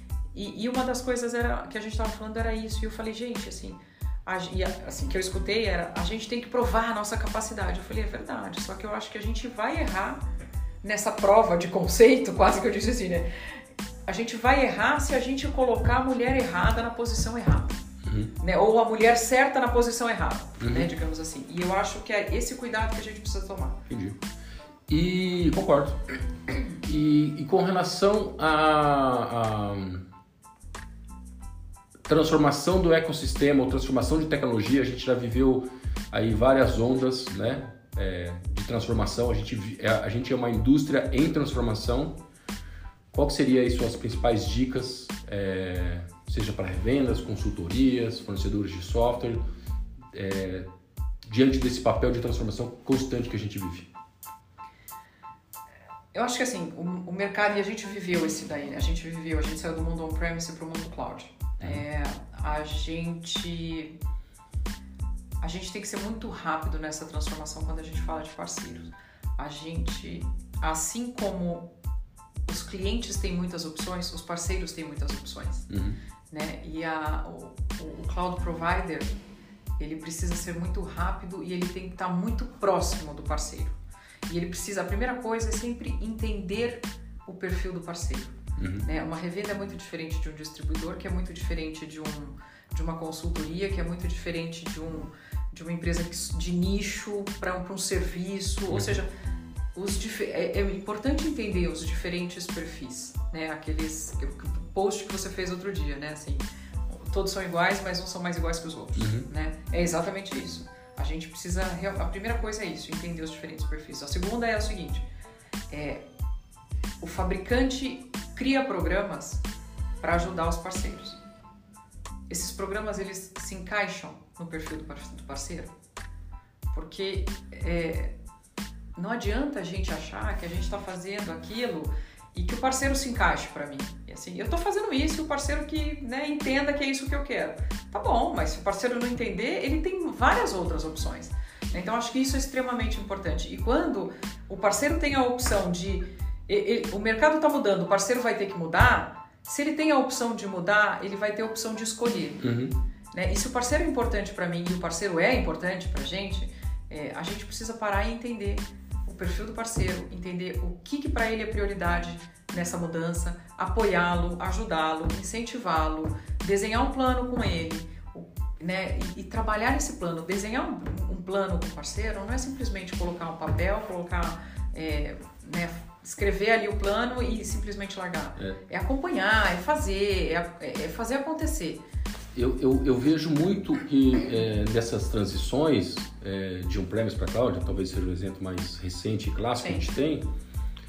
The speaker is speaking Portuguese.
e, e uma das coisas era que a gente estava falando era isso. E eu falei, gente, assim, e assim que eu escutei era a gente tem que provar a nossa capacidade. Eu falei, é verdade, só que eu acho que a gente vai errar nessa prova de conceito, quase que eu disse assim, né? A gente vai errar se a gente colocar a mulher errada na posição errada. Uhum. Né? Ou a mulher certa na posição errada, uhum. né? digamos assim. E eu acho que é esse cuidado que a gente precisa tomar. Entendi. E concordo. E, e com relação a transformação do ecossistema ou transformação de tecnologia, a gente já viveu aí várias ondas né, é, transformação. A gente, é, a gente é uma indústria em transformação. Qual seria aí suas principais dicas, é, seja para revendas, consultorias, fornecedores de software, é, diante desse papel de transformação constante que a gente vive? Eu acho que assim, o, o mercado, e a gente viveu esse daí, né? A gente viveu, a gente saiu do mundo on-premise para o mundo cloud. É, a gente a gente tem que ser muito rápido nessa transformação quando a gente fala de parceiros. A gente, assim como os clientes têm muitas opções, os parceiros têm muitas opções, uhum. né? E a, o, o, cloud provider ele precisa ser muito rápido e ele tem que estar muito próximo do parceiro. E ele precisa, a primeira coisa é sempre entender o perfil do parceiro. Uhum. Né? Uma revenda é muito diferente de um distribuidor, que é muito diferente de, um, de uma consultoria, que é muito diferente de, um, de uma empresa de nicho para um, um serviço. Uhum. Ou seja, os é, é, importante entender os diferentes perfis, né? Aqueles post que você fez outro dia, né? Assim, todos são iguais, mas uns são mais iguais que os outros, uhum. né? É exatamente isso. A gente precisa a primeira coisa é isso, entender os diferentes perfis. A segunda é o seguinte, é o fabricante cria programas para ajudar os parceiros. Esses programas eles se encaixam no perfil do parceiro, porque é, não adianta a gente achar que a gente está fazendo aquilo e que o parceiro se encaixe para mim. E assim, eu estou fazendo isso e o parceiro que né, entenda que é isso que eu quero. Tá bom, mas se o parceiro não entender, ele tem várias outras opções. Então acho que isso é extremamente importante. E quando o parceiro tem a opção de ele, o mercado está mudando, o parceiro vai ter que mudar. Se ele tem a opção de mudar, ele vai ter a opção de escolher. Uhum. Né? E se o parceiro é importante para mim e o parceiro é importante para a gente, é, a gente precisa parar e entender o perfil do parceiro, entender o que, que para ele é prioridade nessa mudança, apoiá-lo, ajudá-lo, incentivá-lo, desenhar um plano com ele, né? E, e trabalhar esse plano. Desenhar um, um, plano com o parceiro não é simplesmente colocar um papel, colocar é, né, escrever ali o plano e simplesmente largar. É, é acompanhar, é fazer, é, é, fazer acontecer. Eu, eu, eu, vejo muito que é, dessas transições é, de on-premise para cloud, talvez seja o exemplo mais recente e clássico Sim. que a gente tem,